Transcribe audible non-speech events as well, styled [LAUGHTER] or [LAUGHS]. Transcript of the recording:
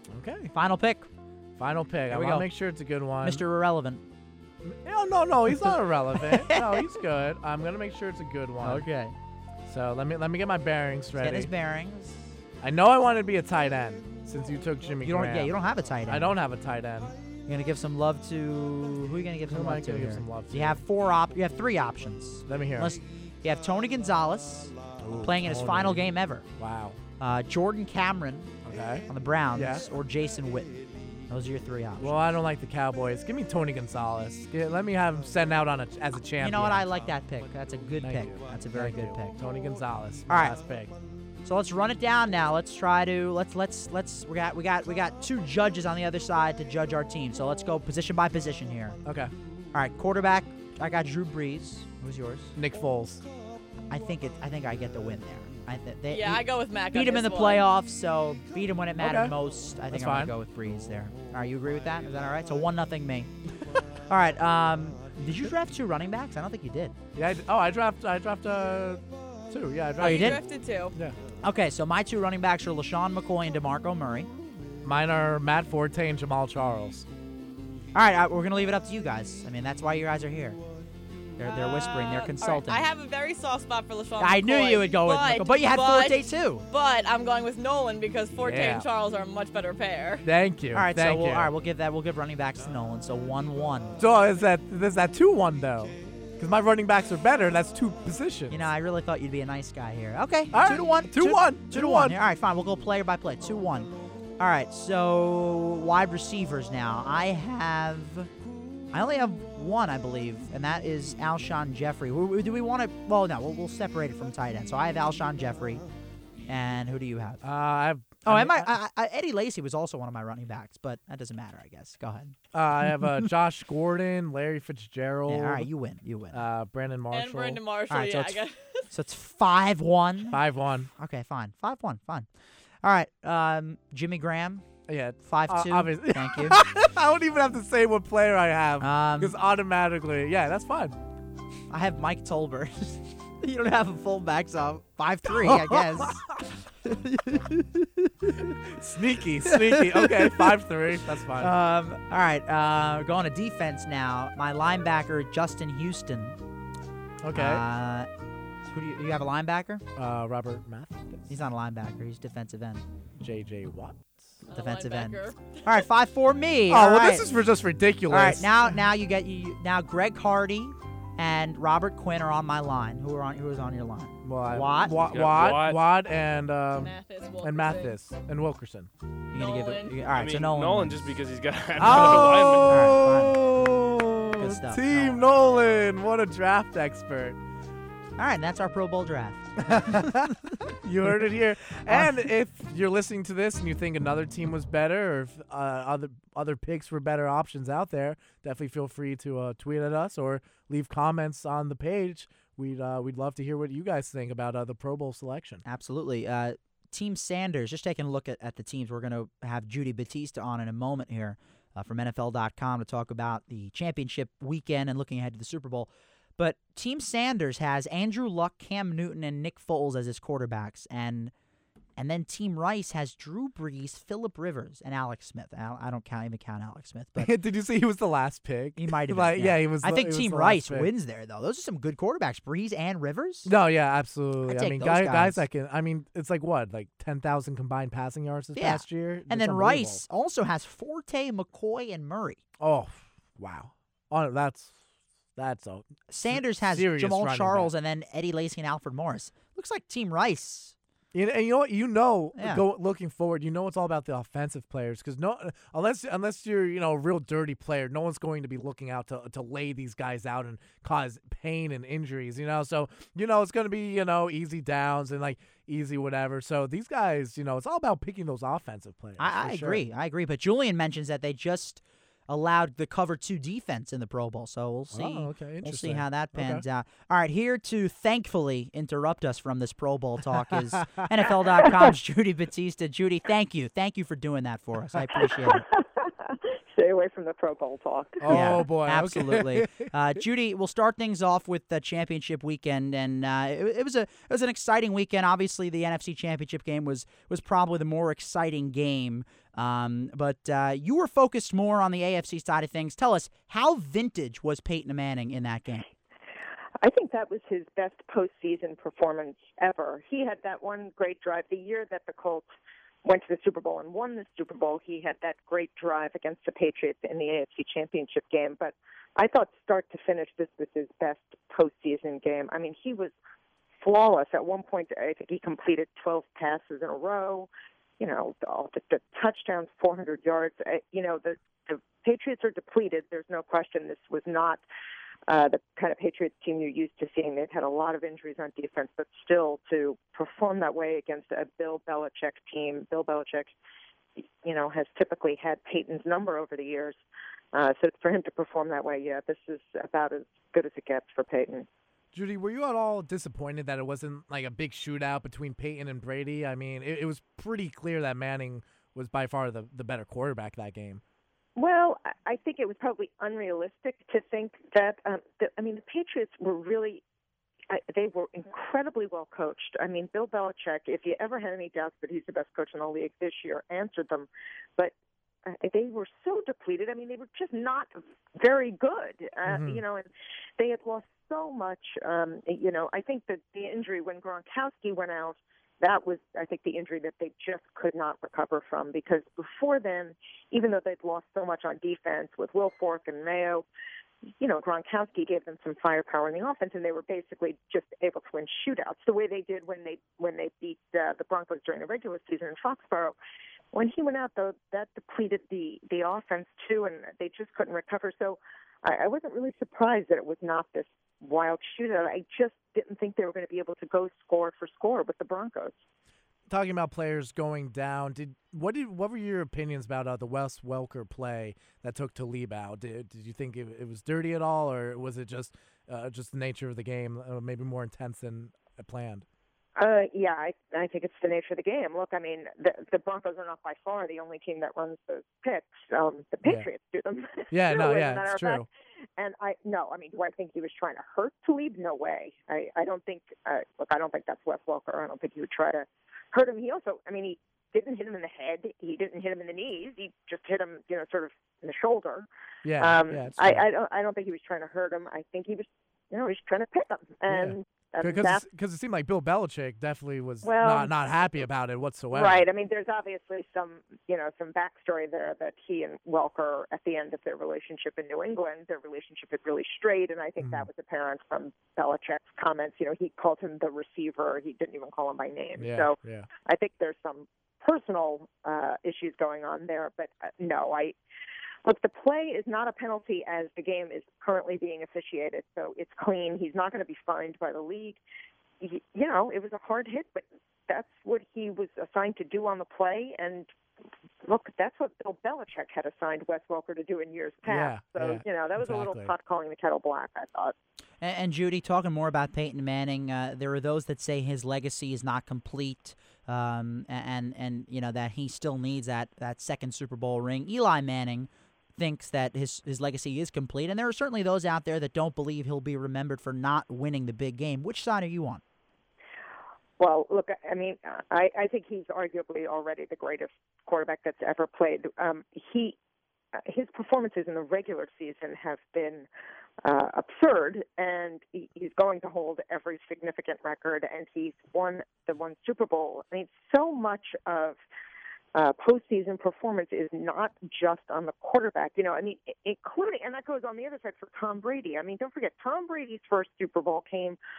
okay. Final pick, Final pick. I we want to make sure it's a good one. Mr. Irrelevant. No, no, no. He's not [LAUGHS] irrelevant. no, he's good. I'm gonna make sure it's a good one. Okay. So let me let me get my bearings Get his bearings. I know I wanted to be a tight end since you took Jimmy You don't. Graham. Yeah, you don't have a tight end. I don't have a tight end. You're gonna give some love to who are you gonna give Who some love to give some love You have four op. You have three options. Let me hear. Unless you have Tony Gonzalez Ooh, playing in his final game ever. Wow. Uh, Jordan Cameron Okay. on the Browns Yeah. or Jason Witten. Those are your three options. Well, I don't like the Cowboys. Give me Tony Gonzalez. Get- let me have him sent out on a as a champion. you know what? I like that pick. That's a good Thank pick. you. That's a very Thank good you. pick. Tony Gonzalez. All right. Last pick. So let's run it down now. Let's try to let's let's let's we got we got we got two judges on the other side to judge our team. So let's go position by position here. Okay. All right, quarterback. I got Drew Brees. Who's yours? Nick Foles. I think it. I think I get the win there. I th- they, Yeah, he- I go with Mack. beat him in the one. playoffs, so beat him when it mattered Okay. most. I think That's I'm gonna go with Brees there. All right, you agree with that? Is that all right? So one nothing me. [LAUGHS] all right. Um, did you draft two running backs? I don't think you did. Yeah. I d oh, I draft. I draft uh two. Yeah. I draft. Oh, you He did? drafted too. Yeah. Okay, so my two running backs are LeSean McCoy and DeMarco Murray. Mine are Matt Forte and Jamaal Charles. All right, we're gonna leave it up to you guys. I mean, that's why you guys are here. They're they're whispering. Uh, They're all right, consulting. I have a very soft spot for LeSean I knew you would go with but, McCoy, but you had but, Forte too. But I'm going with Nolan because Forte Yeah. and Charles are a much better pair. Thank you. All right, so we'll, you. all right, we'll give that. We'll give running backs to Nolan. So one one. So is that is that two one though? Because my running backs are better. That's two positions. You know, I really thought you'd be a nice guy here. Okay, All two right, to one. two one, Two, two to to one. one. Here. All right, fine. We'll go player by player. Two one. All right, so wide receivers now. I have. I only have one, I believe, and that is Alshon Jeffery. Do we want to? Well, no, we'll, we'll separate it from tight end. So I have Alshon Jeffery, and who do you have? Uh, I have. Oh, I am mean, I, I, I? Eddie Lacy was also one of my running backs, but that doesn't matter, I guess. Go ahead. Uh, I have uh, [LAUGHS] Josh Gordon, Larry Fitzgerald, Yeah, all right, you win. You win. uh, Brandon Marshall. And Brandon Marshall, All right, so yeah. it's I guess. [LAUGHS] so it's five one. Five one. Okay, fine. Five one. Fine. All right. Um, Jimmy Graham, Yeah. five Uh, two. obviously. Thank you. [LAUGHS] I don't even have to say what player I have Um, because automatically, yeah, that's fine. I have Mike Tolbert. [LAUGHS] you don't have a fullback, so five three, I guess. [LAUGHS] Sneaky, sneaky. Okay, five three. That's fine. um, all right. Uh, going to defense now. My linebacker Justin Houston. okay. Uh, who do you, you have a linebacker? Uh, Robert Math. He's not a linebacker. He's defensive end. J.J. Watt. A defensive end. All right, five four me. [LAUGHS] Oh All well, right. this is for just ridiculous. right, now now you get you now Greg Hardy and Robert Quinn are on my line. Who are on who is on your line? well, I- Watt? Watt, He's Watt, Watt. Watt, and um, Mathis, and Mathis and Wilkerson. You're gonna give it. All right, I mean, so Nolan. Nolan wins. just because he's got. [LAUGHS] Oh, Good stuff. Team Nolan, what a draft expert. All right, and that's our Pro Bowl draft. [LAUGHS] You heard it here. And if you're listening to this and you think another team was better, or if uh, other other picks were better options out there, definitely feel free to uh, tweet at us or leave comments on the page. We'd uh, we'd love to hear what you guys think about uh, the Pro Bowl selection. Absolutely. Uh, Team Sanders, just taking a look at, at the teams. We're going to have Judy Battista on in a moment here uh, from NFL.com to talk about the championship weekend and looking ahead to the Super Bowl. But Team Sanders has Andrew Luck, Cam Newton, and Nick Foles as his quarterbacks. And and then Team Rice has Drew Brees, Philip Rivers, and Alex Smith. I don't count even count Alex Smith, but [LAUGHS] Did you see he was the last pick? he might have. like, been, yeah. he was. I the- think Team Rice wins there, though. Those are some good quarterbacks. Brees and Rivers. No, yeah, absolutely. I'd I mean, guys, guys. that can. I mean, it's like what, like ten thousand combined passing yards this Yeah. past year, And then. Rice also has Forte, McCoy, and Murray. Oh, wow. Oh, that's that's a Sanders has Jamaal Charles and then Eddie Lacy and Alfred Morris. Looks like Team Rice know, and you know what? You know, Yeah. go looking forward. You know, it's all about the offensive players because no, unless unless you're you know a real dirty player, no one's going to be looking out to to lay these guys out and cause pain and injuries. You know, so you know it's going to be you know easy downs and like easy whatever. So these guys, you know, it's all about picking those offensive players. I, I sure. agree. I agree. But Julian mentions that they just allowed the cover two defense in the Pro Bowl, so we'll see. Oh, okay, We'll see how that Okay. pans out. All right, here to thankfully interrupt us from this Pro Bowl talk is [LAUGHS] NFL.com's Judy Battista. Judy, thank you. Thank you for doing that for us. I appreciate it. [LAUGHS] Stay away from the Pro Bowl talk. [LAUGHS] Oh Yeah, boy, okay. absolutely. [LAUGHS] Uh, Judy, we'll start things off with the championship weekend, and uh, it, it was a it was an exciting weekend. Obviously, the NFC Championship game was was probably the more exciting game. Um, but uh, you were focused more on the AFC side of things. Tell us how vintage was Peyton Manning in that game? I think that was his best postseason performance ever. He had that one great drive. The year that the Colts went to the Super Bowl and won the Super Bowl, he had that great drive against the Patriots in the AFC Championship game. But I thought start to finish, this was his best postseason game. I mean, he was flawless. At one point, I think he completed 12 passes in a row. You know, all the, the touchdowns, 400 yards. Uh, You know, the the Patriots are depleted. There's no question. This was not uh, the kind of Patriots team you're used to seeing. They've had a lot of injuries on defense, but still to perform that way against a Bill Belichick team, Bill Belichick, you know, has typically had Peyton's number over the years. Uh, so for him to perform that way, yeah, this is about as good as it gets for Peyton. Judy, were you at all disappointed that it wasn't like a big shootout between Peyton and Brady? I mean, it, it was pretty clear that Manning was by far the, the better quarterback that game. Well, I- I think it was probably unrealistic to think that. Um, that I mean, the Patriots were really. I, they were incredibly well coached. I mean, Bill Belichick. If you ever had any doubts that he's the best coach in the league this year, answered them. But uh, they were so depleted. I mean, they were just not very good. Uh, Mhm. You know, and they had lost so much. Um, you know, I think that the injury when Gronkowski went out, that was, I think, the injury that they just could not recover from because before then, even though they'd lost so much on defense with Wilfork and Mayo, you know, Gronkowski gave them some firepower in the offense, and they were basically just able to win shootouts the way they did when they when they beat uh, the Broncos during the regular season in Foxborough. When he went out, though, that depleted the the offense too, and they just couldn't recover. So I, I wasn't really surprised that it was not this wild shootout. I just didn't think they were going to be able to go score for score with the Broncos. Talking about players going down, did what did what were your opinions about uh, the Wes Welker play that took Talib out? Did, did you think it, it was dirty at all, or was it just uh, just the nature of the game, uh, maybe more intense than planned? Uh, yeah, I, I think it's the nature of the game. Look, I mean, the, the Broncos are not by far the only team that runs those picks. Um, the Yeah. Patriots do them. [LAUGHS] Yeah, no, yeah, it's of fact. And I no, I mean, do I think he was trying to hurt Talib? No way. I I don't think. Uh, look, I don't think that's Wes Welker. I don't think he would try to hurt him. He also, I mean, he didn't hit him in the head. He didn't hit him in the knees. He just hit him, you know, sort of in the shoulder. Yeah, um, yeah, I. I don't I don't think he was trying to hurt him. I think he was, you know, he was trying to pick him. And um, that's because it seemed like Bill Belichick definitely was Well- not not happy about it whatsoever. Right. I mean, there's obviously some, you know, some backstory there that he and Welker, at the end of their relationship in New England, their relationship had really strayed, and I think that Mhm. was apparent from Belichick's comments. You know, he called him the receiver. He didn't even call him by name. Yeah, So yeah. I think there's some personal uh, issues going on there. But uh, no, I look. The play is not a penalty as the game is currently being officiated, so it's clean. He's not going to be fined by the league. Y- You know, it was a hard hit, but that's what he was assigned to do on the play. And look, that's what Bill Belichick had assigned Wes Welker to do in years past. Yeah, so yeah, you know, that was a little pot calling the kettle black. I thought. And, and Judy, talking more about Peyton Manning, uh, there are those that say his legacy is not complete, um, and and you know that he still needs that that second Super Bowl ring. Eli Manning thinks that his his legacy is complete, and there are certainly those out there that don't believe he'll be remembered for not winning the big game. Which side are you on? Well, look, I mean, I, I think he's arguably already the greatest quarterback that's ever played. Um, he, his performances in the regular season have been uh, absurd, and he, he's going to hold every significant record. And he's won the one Super Bowl. I mean, so much of uh, postseason performance is not just on the quarterback. You know, I mean, including, and that goes on the other side for Tom Brady. I mean, don't forget, Tom Brady's first Super Bowl came